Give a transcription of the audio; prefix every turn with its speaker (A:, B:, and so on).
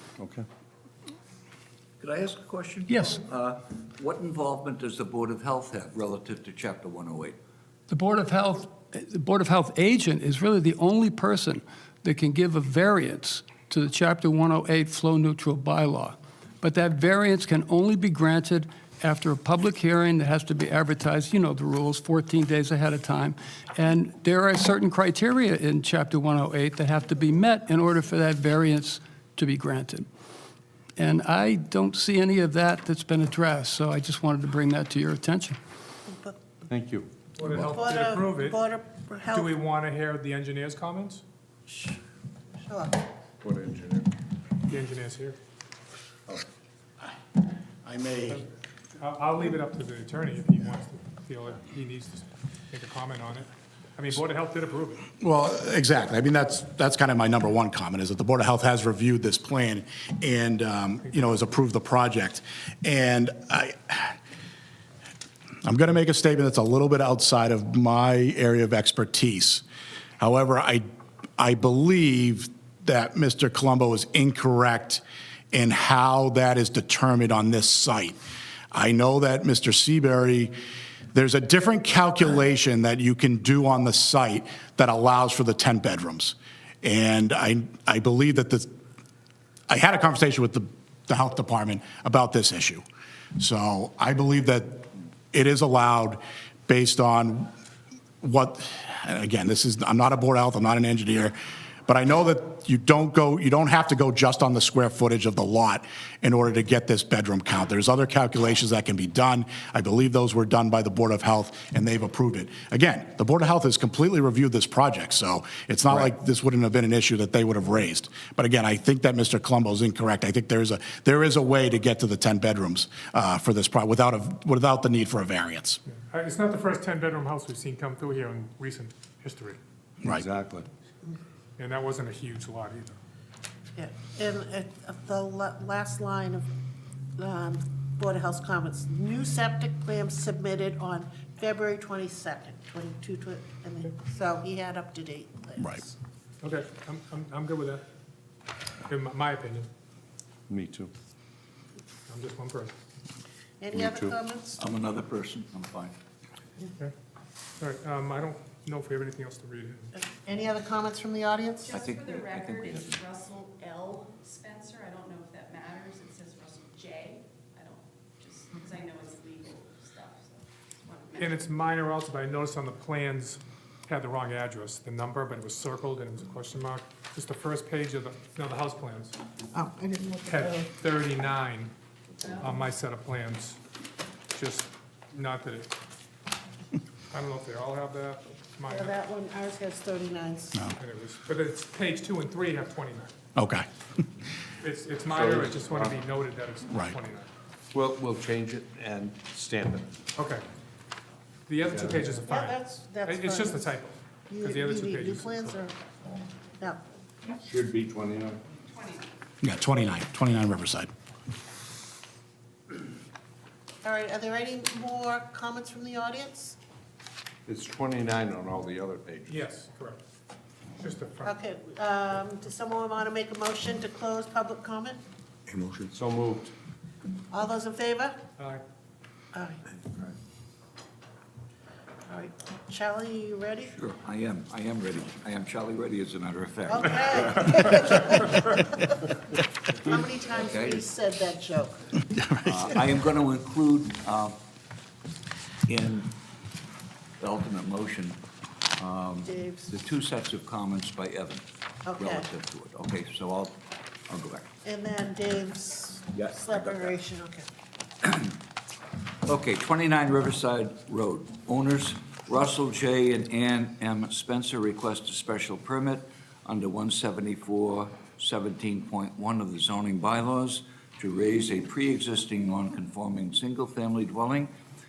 A: Okay.
B: Could I ask a question?
C: Yes.
B: Uh, What involvement does the Board of Health have relative to Chapter 108?
C: The Board of Health, the Board of Health agent is really the only person that can give a variance to the Chapter 108 flow neutral bylaw. But that variance can only be granted after a public hearing that has to be advertised, you know the rules, 14 days ahead of time. And there are certain criteria in Chapter 108 that have to be met in order for that variance to be granted. And I don't see any of that that's been addressed, so I just wanted to bring that to your attention.
A: Thank you.
D: Board of Health
E: Board
D: did approve
E: of,
D: it.
E: Board of
D: Do we
E: Health,
D: want to hear the engineer's comments?
E: sure.
D: The engineer's here.
F: I may,
D: I'll, I'll leave it up to the attorney if he wants to feel like he needs to make a comment on it. I mean, Board of Health did approve it.
F: well, exactly. I mean, that's, that's kind of my number one comment, is that the Board of Health has reviewed this plan and, um, you know, has approved the project. And I, I'm going to make a statement that's a little bit outside of my area of expertise. However, I, I believe that Mr. Colombo is incorrect in how that is determined on this site. I know that Mr. Seabury, there's a different calculation that you can do on the site that allows for the 10 bedrooms. And I, I believe that the, I had a conversation with the, the health department about this issue. So I believe that it is allowed based on what, and again, this is, I'm not a board of health, I'm not an engineer, but I know that you don't go, you don't have to go just on the square footage of the lot in order to get this bedroom count. There's other calculations that can be done. I believe those were done by the Board of Health, and they've approved it. Again, the Board of Health has completely reviewed this project, so it's not like this wouldn't have been an issue that they would have raised. But again, I think that Mr. Colombo's incorrect. I think there is a, there is a way to get to the 10 bedrooms uh, for this project without, a- without the need for a variance.
D: Uh, It's not the first 10-bedroom house we've seen come through here in recent history,
F: Right.
A: Exactly.
D: and that wasn't a huge lot either.
E: Yeah, And uh, of the la- last line of um, Board of Health's comments, new septic plan submitted on February 22nd, 22, tw- and then- so he had up-to-date plans.
F: Right.
D: Okay, I'm, I'm, I'm good with that, in my- my opinion.
A: Me too.
D: I'm just one person.
E: Any other comments?
B: I'm another person, I'm fine.
D: Okay, all right, um, I don't know if we have anything else to read.
E: Any other comments from the audience?
B: I
G: Just
B: think
G: for the
B: we- I think
G: record,
B: we
G: it's Russell L. Spencer, I don't know if that matters, it says Russell J. I don't, just, because I know it's legal stuff, so. just wanted to
D: And
G: mention.
D: it's minor also, but I noticed on the plans had the wrong address, the number, but it was circled and it was a question mark. Just the first page of the, no, the house plans
E: Oh, I didn't look at
D: had
E: those.
D: 39 on my set of plans. Just, not that it, I don't know if they all have that, but mine,
E: Yeah,
D: had-
E: That one, ours has 39.
D: and it was, but it's, page two and three have 29.
F: Okay.
D: It's, it's minor, I just want to be noted that it's
F: Right.
D: 29.
A: We'll, we'll change it and stamp it.
D: Okay. The other two pages are fine.
E: Yeah, that's, that's
D: It's just a
E: fine.
D: typo,
E: You-
D: because the other
E: you
D: two
E: need New
D: pages.
E: plans or, no,
A: Should be 29.
F: Yeah, 29, 29 Riverside.
E: all right, are there any more comments from the audience?
A: It's 29 on all the other pages.
D: Yes, correct. Just the front.
E: Okay, um, does someone want to make a motion to close public comment?
A: So moved.
E: All those in favor?
D: Aye.
E: All right. All right, Charlie, you ready?
B: Sure, I am, I am ready. I am Charlie ready, as a matter of fact.
E: Okay. How many times have you said that joke?
B: Uh, I am going to include uh, in the ultimate motion, Um,
E: Dave's.
B: the two sets of comments by Evan
E: Okay.
B: relative to it. Okay, so I'll, I'll go back.
E: And then Dave's
B: Yes, I got that.
E: separation, okay.
B: Okay, 29 Riverside Road. Owners Russell J. and Ann M. Spencer request a special permit under 174-17.1 of the zoning bylaws to raise a pre-existing non-conforming single-family dwelling